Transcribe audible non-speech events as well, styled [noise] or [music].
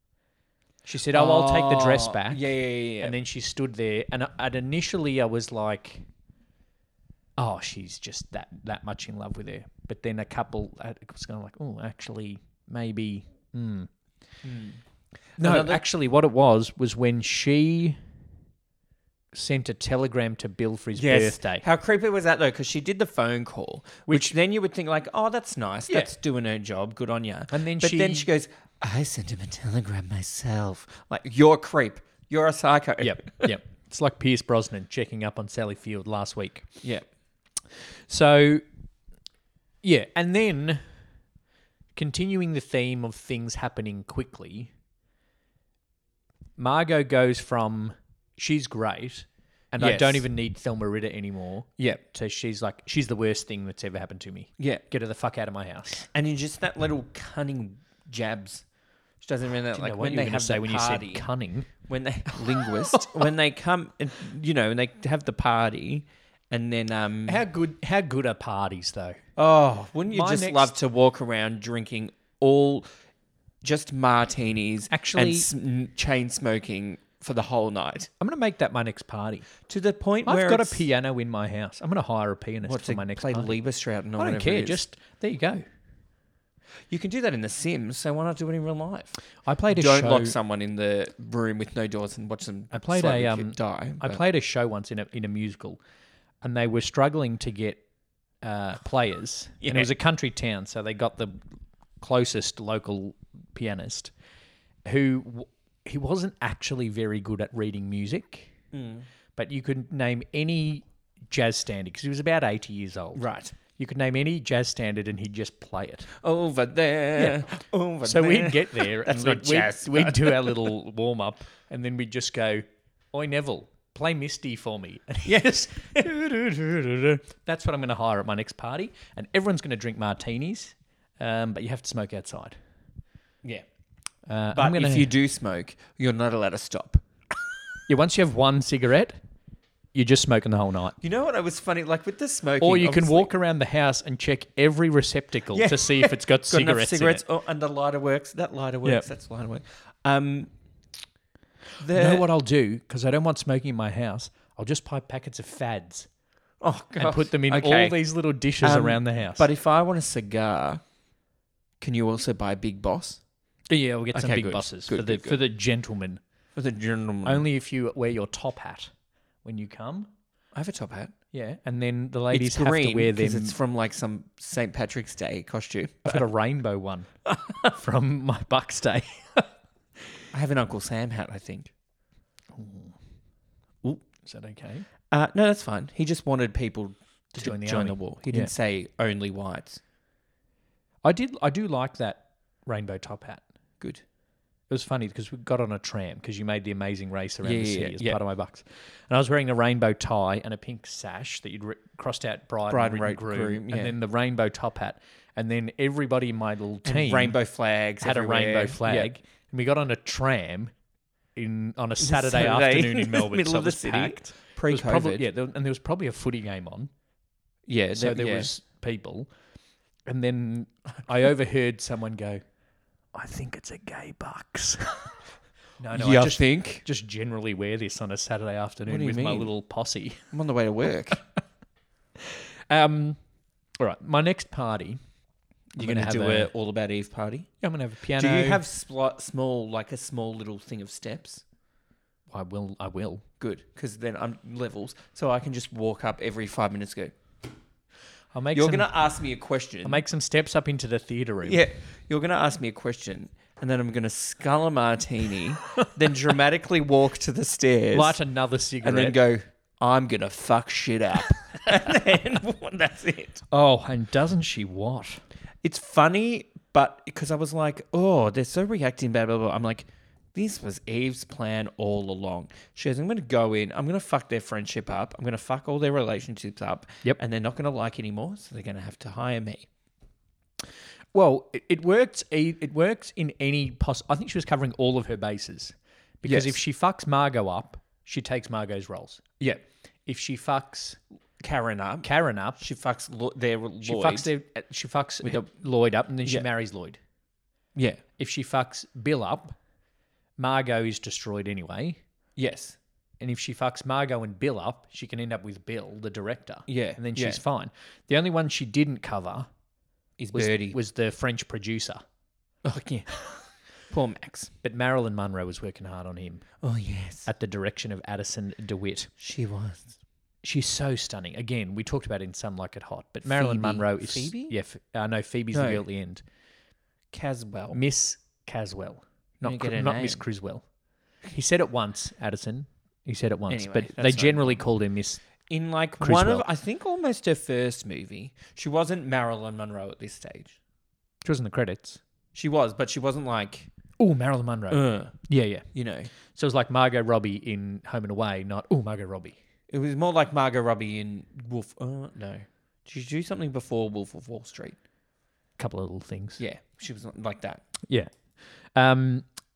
She said, "Oh, I'll take the dress Oh, back." Yeah, yeah, yeah. yeah. And then she stood there, and I, and initially I was like, "Oh, she's just that that much in love with her." But then a couple, I was kind of like, "Oh, actually, maybe." hmm." No, Another- actually, what it was was when she sent a telegram to Bill for his Yes. birthday. How creepy was that though? Because she did the phone call, which, then you would think like, oh, that's nice. Yeah. That's doing her job. Good on ya. And then but she- then she goes, I sent him a telegram myself. Like you're a creep. You're a psycho. yep, yep. It's like Pierce Brosnan checking up on Sally Field last week. Yep. So, yeah, and then continuing the theme of things happening quickly, Margot goes from she's great and I Yes. don't even need Thelma Ritter anymore Yep. to she's like, she's the worst thing that's ever happened to me. Yeah. Get her the fuck out of my house. And in just that little cunning jabs. She doesn't really I like know when you were they gonna have say the when party. you said cunning. [laughs] when they linguist when they come and you know and they have the party and then um How good how good are parties though? oh wouldn't you My just next- love to walk around drinking all just martinis Actually- and sm- chain smoking for the whole night I'm gonna make that my next party. to the point where I've got a it's- piano in my house. I'm gonna hire a pianist what, for to my next play party. Liebestraut and I don't care. Just there you go. you can do that in The Sims, so why not do it in real life? I played a Don't show. lock someone in the room with no doors and watch them. I played slowly a, ki- um, die. I but- played a show once in a in a musical, and they were struggling to get uh, players. And Yeah. it was a country town, so they got the closest local pianist, who w- he wasn't actually very good at reading music, Mm. but you could name any jazz standard because he was about eighty years old. right You could name any jazz standard, and he'd just play it. over there. Over So there. we'd get there and [laughs] That's we'd, not jazz, we'd, we'd [laughs] do our little warm up and then we'd just go, Oi Neville, play Misty for me. [laughs] And yes. That's what I'm going to hire at my next party. And everyone's going to drink martinis, um, but you have to smoke outside. yeah. Uh, But I'm gonna, if you do smoke, you're not allowed to stop. yeah, once you have one cigarette, you're just smoking the whole night. You know what? I was funny, like with the smoking. Or you can obviously- walk around the house and check every receptacle Yeah. to see if it's got, [laughs] Got enough cigarettes. in it. cigarettes. Oh, and the lighter works. That lighter works. Yep. That's lighter work. Um, the, You know what I'll do? Because I don't want smoking in my house. I'll just buy packets of fads. Oh god. and put them in Okay. all these little dishes Um, around the house. But if I want a cigar, can you also buy Big Boss yeah, we'll get some Okay, big good. bosses Good, for the good, for the gentlemen. for the gentleman? Only if you wear your top hat when you come. I have a top hat. Yeah, and then the It's ladies have green to wear them. because it's from like some St Patrick's Day costume. I've got a rainbow one [laughs] from my Bucks day. I have an Uncle Sam hat. I think. Is that okay? Uh, no, that's fine. He just wanted people to, join join, the the, army. war. He Yeah. didn't say only whites. I did. I do like that rainbow top hat. Good. It was funny because we got on a tram because you made the amazing race around Yeah, the yeah, city yeah, as yeah. part of my bucks, and I was wearing a rainbow tie and a pink sash that you'd ri crossed out bride, Bride and and written ro- groom, groom, yeah. and then the rainbow top hat, and then everybody in my little And team rainbow flags. had everywhere. a rainbow flag, Yeah. and we got on a tram in on a Saturday, Saturday. afternoon [laughs] in Melbourne, Middle so of it the was city. packed. It was Pre-COVID. probably- yeah, there, and there was probably a footy game on, yeah. so there yeah. was people, and then I overheard someone go, "I think it's a gay [laughs] bucks." no, no, yeah, I I just think just generally wear this on a Saturday What afternoon do you with my mean? little posse. I'm on the way to [laughs] work. Um, all right, my next party, You're gonna gonna, have do a- a, all about Eve party. I'm gonna have a piano. Do you have spl- small, like a small little thing of steps? I will. I will. Good, because then I'm levels, so I can just walk up every five minutes. Go. I'll make. You're some, gonna ask me a question. I'll make some steps up into the theatre room. Yeah, you're gonna ask me a question, and then I'm gonna scull [laughs] a martini, then dramatically walk to the stairs, Light another cigarette. and then go. I'm gonna fuck [laughs] shit up, [laughs] and then [laughs] that's it. oh, and doesn't she what? It's funny, but because I was like, oh, they're so reacting, blah, blah, blah. I'm like, this was Eve's plan all along. She goes, I'm going to go in, I'm going to fuck their friendship up, I'm going to fuck all their relationships up. Yep. And they're not going to like anymore, so they're going to have to hire me. Well, it, it works. e- It works in any poss. I think she was covering all of her bases because Yes. if she fucks Margot up, she takes Margot's roles. Yeah. If she fucks Karen up. Karen up. She fucks Lo- their Lloyd. She fucks their, uh, she fucks With the- Lloyd up, and then she Yeah. marries Lloyd. yeah. If she fucks Bill up, Margot is destroyed anyway. Yes. And if she fucks Margot and Bill up, she can end up with Bill, the director. Yeah, and then yeah. she's fine. The only one she didn't cover Is was Birdie. was the French producer, oh, yeah. Poor Max. but Marilyn Monroe was working hard on him Oh, yes. at the direction of Addison DeWitt. She was. She's so stunning. Again, we talked about it in Some Like It Hot, but Marilyn Phoebe- Monroe is Phoebe? Yeah, Ph- uh, no, Phoebe's the No. girl at the end. Caswell. Miss Caswell, not Don't get Cr- her not Miss name. Criswell. He said it once, Addison. He said it once, Anyway, but that's they not generally called her Miss. in like one Criswell. of I think almost her first movie. She wasn't Marilyn Monroe at this stage. She was in the credits. She was, but she wasn't like Oh, Marilyn Monroe. uh, yeah, yeah. you know. So it was like Margot Robbie in Home and Away, not oh Margot Robbie. It was more like Margot Robbie in Wolf. Uh, no, did she do something before Wolf of Wall Street? A couple of little things. Yeah, she was like that. Yeah. Um,